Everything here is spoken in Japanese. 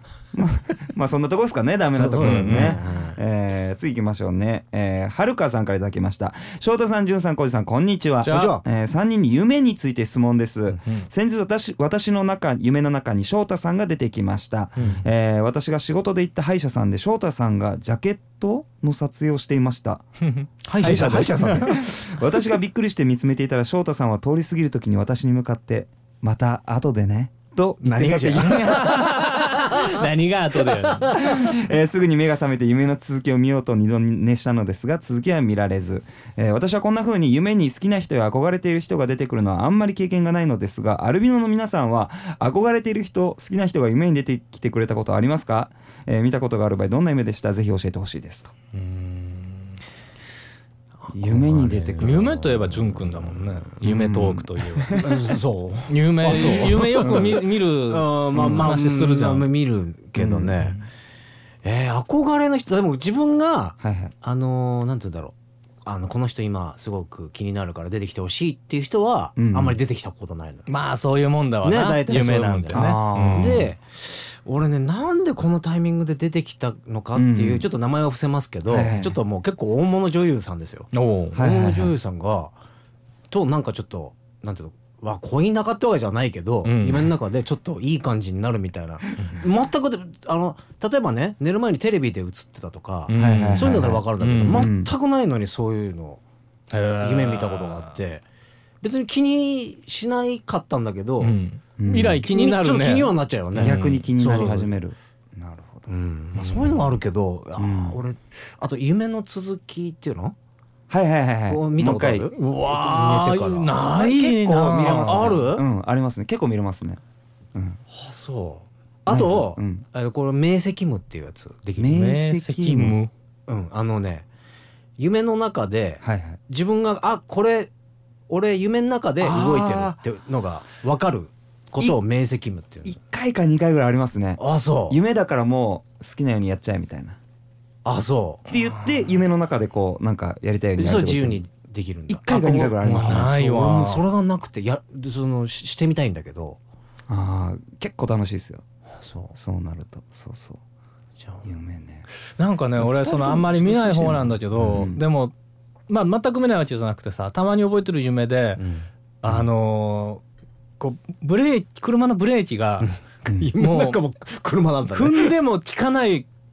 まあまあそんなとこですかねダメなところすね。えー次行きましょうね。えーはるかさんからいただきました。翔太さんじゅんさんこうじさんこんにちは。こんにちは。えー3人に夢について質問です、先日私私の中夢の中に翔太さんが出てきました、えー私が仕事で行った歯医者さんで翔太さんがジャケットの撮影をしていました。歯歯医者歯医者さんね 私がびっくりして見つめていたら翔太さんは通り過ぎる時に私に向かって「また後でね」と言って去っていきました 何が後で えーすぐに目が覚めて夢の続きを見ようと二度寝したのですが続きは見られず、えー私はこんな風に夢に好きな人や憧れている人が出てくるのはあんまり経験がないのですがアルビノの皆さんは憧れている人好きな人が夢に出てきてくれたことはありますか、えー見たことがある場合どんな夢でした？ぜひ教えてほしいですと夢に出てくる。夢といえばジュン君だもんね。夢トークといえば。そう。夢夢よく見見るあーまあまあ話するじゃん。まあ見るけどね、えー、憧れの人でも自分がはいはい。あのーなんて言うんだろう。あのこの人今すごく気になるから出てきてほしいっていう人は、うん。あんまり出てきたことないのよ。まあそういうもんだわな、ね大体そういうもんだよ夢なんてね。で俺ねなんでこのタイミングで出てきたのかっていう、うん。ちょっと名前は伏せますけど、ちょっともう結構大物女優さんですよ。大物女優さんがとなんかちょっとなんていうのまあ恋仲ってわけじゃないけど、うん。夢の中でちょっといい感じになるみたいな、全くであの例えばね寝る前にテレビで映ってたとか、そういうのだったら分かるんだけど、うん。全くないのにそういうの夢見たことがあって別に気にしないかったんだけど、うんうん。以来気になるね。ちょっと気にはなっちゃうよね。逆に気になりそうそう始めるなるほど。うん。まあ、そういうのはあるけど、うん。俺あと夢の続きっていうの、はいはいはいはい。見たことある？もうわない結な構見れますね。ある？うんありますね。結構見れますね。うん。あそう。あと、うん。あのこれ明晰夢っていうやつできる明明晰晰夢夢うん。あのね夢の中ではいはい。自分があこれ俺夢の中で動いてるってのが分かることを明晰夢っていう1回か2回ぐらいありますね。のあそう。夢だからもう好きなようにやっちゃえみたいな。っあそう。て言って夢の中でこうなんかやりたいようにやそる自由にできるんだ。一回か二回ぐらいありますね。ないわ。それがなくてやそのししてみたいんだけど。ああ結構楽しいですよ。そう。そうなると。そうそう。じゃあ。夢ね。なんかね俺そのあんまり見ない方なんだけど、うん。でもまあ全く見ないわけじゃなくてさたまに覚えてる夢で、うん。あのーこうブレーキ車のブレーキが夢の中も車なんだね踏んでも効かない